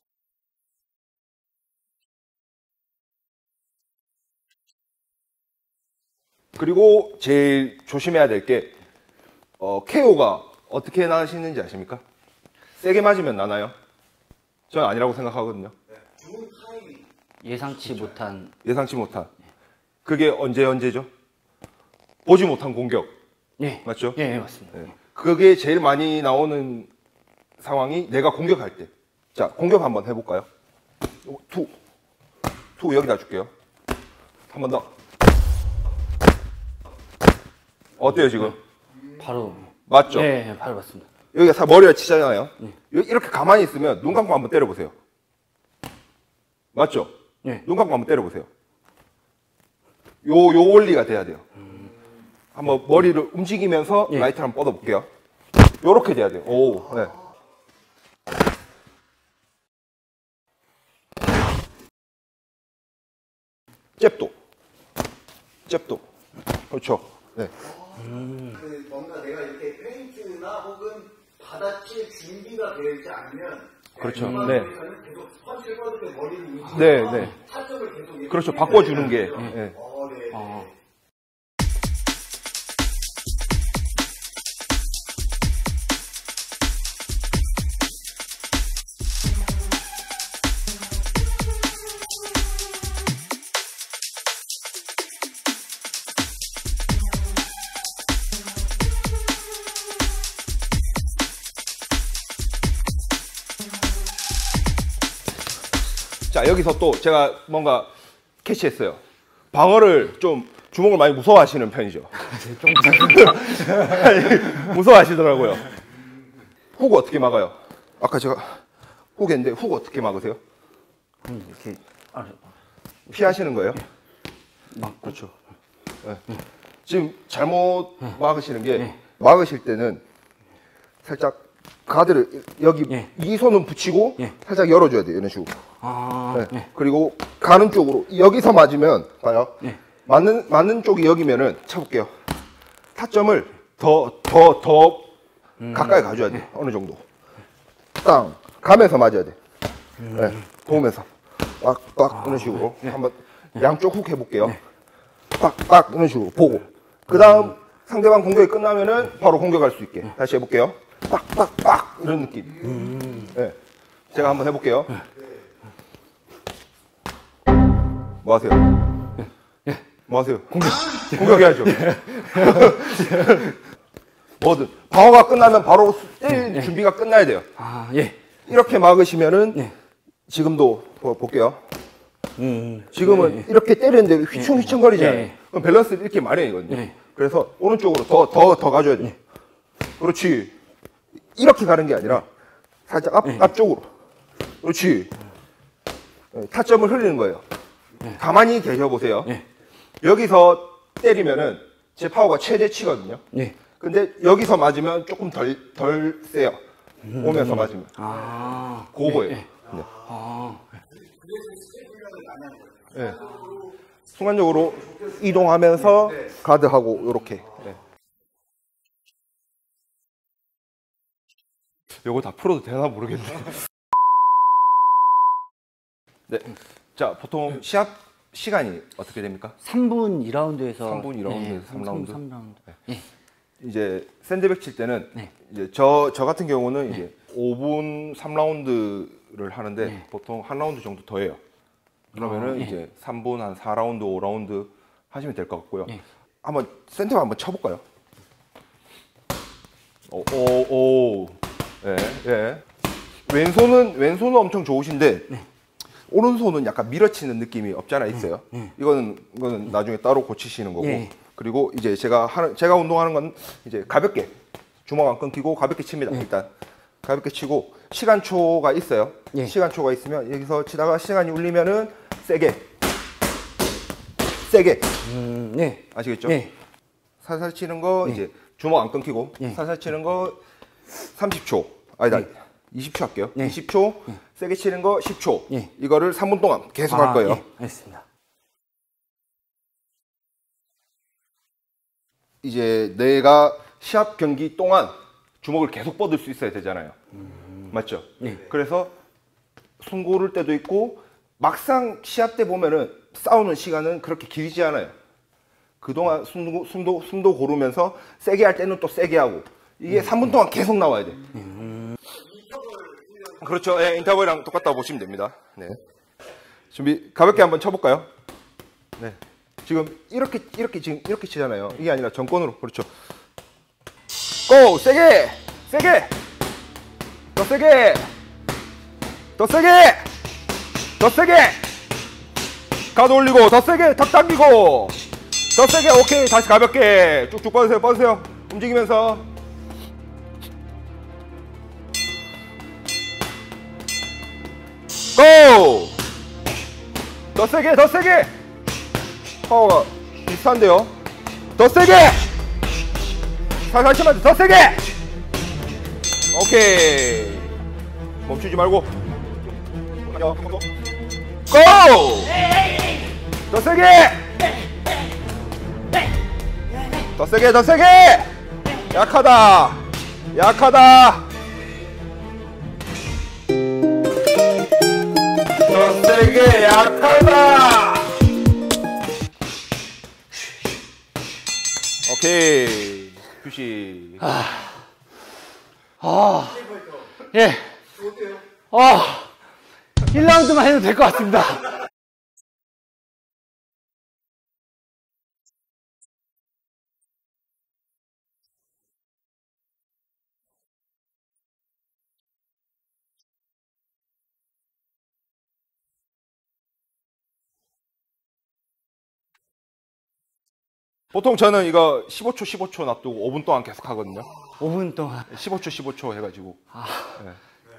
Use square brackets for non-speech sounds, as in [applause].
그리고 제일 조심해야 될 게 어, KO가 어떻게 나시는지 아십니까? 세게 맞으면 나나요? 저는 아니라고 생각하거든요. 예상치 못한 예상치 못한. 그게 언제 언제죠? 보지 못한 공격. 예. 맞죠? 예, 예, 맞습니다. 예. 그게 제일 많이 나오는 상황이 내가 공격할 때. 자, 공격 한번 해볼까요? 투. 투 여기다 줄게요. 한 번 더. 어때요, 지금? 바로. 맞죠? 예, 예, 바로 맞습니다. 여기가 사- 머리가 치잖아요. 요- 이렇게 가만히 있으면 눈 감고 한번 때려보세요. 맞죠? 예. 눈 감고 한번 때려보세요. 요, 요 원리가 돼야 돼요. 한번 머리를 움직이면서 예. 라이트를 한번 뻗어볼게요. 요렇게 돼야 돼요. 오, 네. 잽도. 잽도. 그렇죠. 네. 그 뭔가 내가 이렇게 페인트나 혹은 받아칠 준비가 되어 있지 않으면 그렇죠. 네. 네, 네. 그렇죠. 바꿔주는 게. 예. 어, 네. 어. 자 여기서 또 제가 뭔가 캐치했어요. 방어를 좀 주먹을 많이 무서워하시는 편이죠. 아니, [laughs] 무서워하시더라고요. 훅 어떻게 막아요? 아까 제가 훅 했는데 훅 어떻게 막으세요? 음, 이렇게. 아, 피하시는 거예요? 막. 그렇죠. 네. 지금 잘못 막으시는 게 막으실 때는 살짝 가드를 여기 예. 이 손은 붙이고 예. 살짝 열어줘야 돼요. 이런 식으로. 아, 네. 예. 그리고 가는 쪽으로 여기서 맞으면 봐요. 예. 맞는 맞는 쪽이 여기면은 쳐볼게요. 타점을 더 더더 음. 가까이 가줘야 예. 돼. 어느 정도. 땅 가면서 맞아야 돼. 네. 도우면서 빡빡 이런 식으로 예. 한번 양쪽 훅 해볼게요. 빡빡 이런 식으로 보고 그 다음 상대방 공격이 끝나면은 바로 공격할 수 있게 다시 해볼게요. 빡빡빡 이런 느낌. 네. 제가 한번 해볼게요. 뭐 하세요? 뭐 하세요? 공격. 공격해야죠. [laughs] 뭐든. 방어가 끝나면 바로 때릴 준비가 끝나야 돼요. 아, 예. 이렇게 막으시면은 네. 지금도 보- 볼게요. 음. 지금은 이렇게 때리는데 휘청휘청거리잖아요. 예, 예. 그럼 밸런스를 잃기 마련이거든요. 예. 그래서 오른쪽으로 더, 더, 더 가줘야 돼요. 그렇지. 이렇게 가는 게 아니라 살짝 앞, 앞쪽으로. 그렇지. 예, 타점을 흘리는 거예요. 가만히 계셔보세요. 예. 여기서 때리면은 제 파워가 최대치거든요. 예. 근데 여기서 맞으면 조금 덜, 덜 세요. 오면서 맞으면. 아. 그거예요. 예, 예. 네. 아. 예. 순간적으로 이동하면서 가드하고 요렇게. 예. 요거 다 풀어도 되나 모르겠네. [laughs] 네. 자, 보통 시합 시간이 어떻게 됩니까? 3분 2라운드에서 3분 2라운드에서 3라운드? 3 라운드. 예. 이제 샌드백 칠 때는 네. 이제 저, 저 같은 경우는 이제 5분 3라운드를 하는데 네. 보통 한 라운드 정도 더 해요. 그러면은 아, 예. 이제 3분 한 4라운드, 5라운드 하시면 될 것 같고요. 예. 한번 센터 한번 쳐 볼까요? 오, 오, 오. 예, 예. 왼손은 왼손은 엄청 좋으신데 네. 오른손은 약간 밀어치는 느낌이 없잖아 있어요. 이거는 이거는 나중에 따로 고치시는 거고. 예. 그리고 이제 제가 하는 제가 운동하는 건 이제 가볍게 주먹 안 끊기고 가볍게 칩니다. 일단 가볍게 치고 시간초가 있어요. 예. 시간초가 있으면 여기서 치다가 시간이 울리면은 세게 세게 음, 네. 아시겠죠? 예. 살살 치는 거 이제 주먹 안 끊기고 예. 살살 치는 거 30초 아니다 20초 할게요. 예. 20초 세게 치는 거 10초 예. 이거를 3분 동안 계속 아, 할 거예요. 예. 알겠습니다. 이제 내가 시합 경기 동안 주먹을 계속 뻗을 수 있어야 되잖아요. 맞죠? 네. 그래서 숨 고를 때도 있고 막상 시합 때 보면은 싸우는 시간은 그렇게 길지 않아요. 그동안 숨도, 숨도, 숨도 고르면서 세게 할 때는 또 세게 하고 이게 3분 동안 계속 나와야 돼. 그렇죠. 예, 인터벌이랑 똑같다고 보시면 됩니다. 네. 준비 가볍게 한번 쳐볼까요? 네. 지금 이렇게 이렇게 지금 이렇게 치잖아요. 이게 아니라 정권으로 그렇죠. 고 세게 세게 더 세게 더 세게 더 세게 가드 올리고 더 세게 턱 당기고 더 세게 오케이 다시 가볍게 쭉쭉 뻗으세요 뻗으세요 움직이면서 고! 더 세게 더 세게! 파워가 비슷한데요? 더 세게! 살살 치면 더 세게! 오케이. 멈추지 말고. 고! 더 세게! 더 세게 더 세게! 약하다. 약하다 더 세게 약하다. 오케이. 휴식. 예. 아, 1라운드만 해도 될 것 같습니다. 보통 저는 이거 15초 15초 놔두고 5분 동안 계속 하거든요. 5분 동안. 15초 15초 해가지고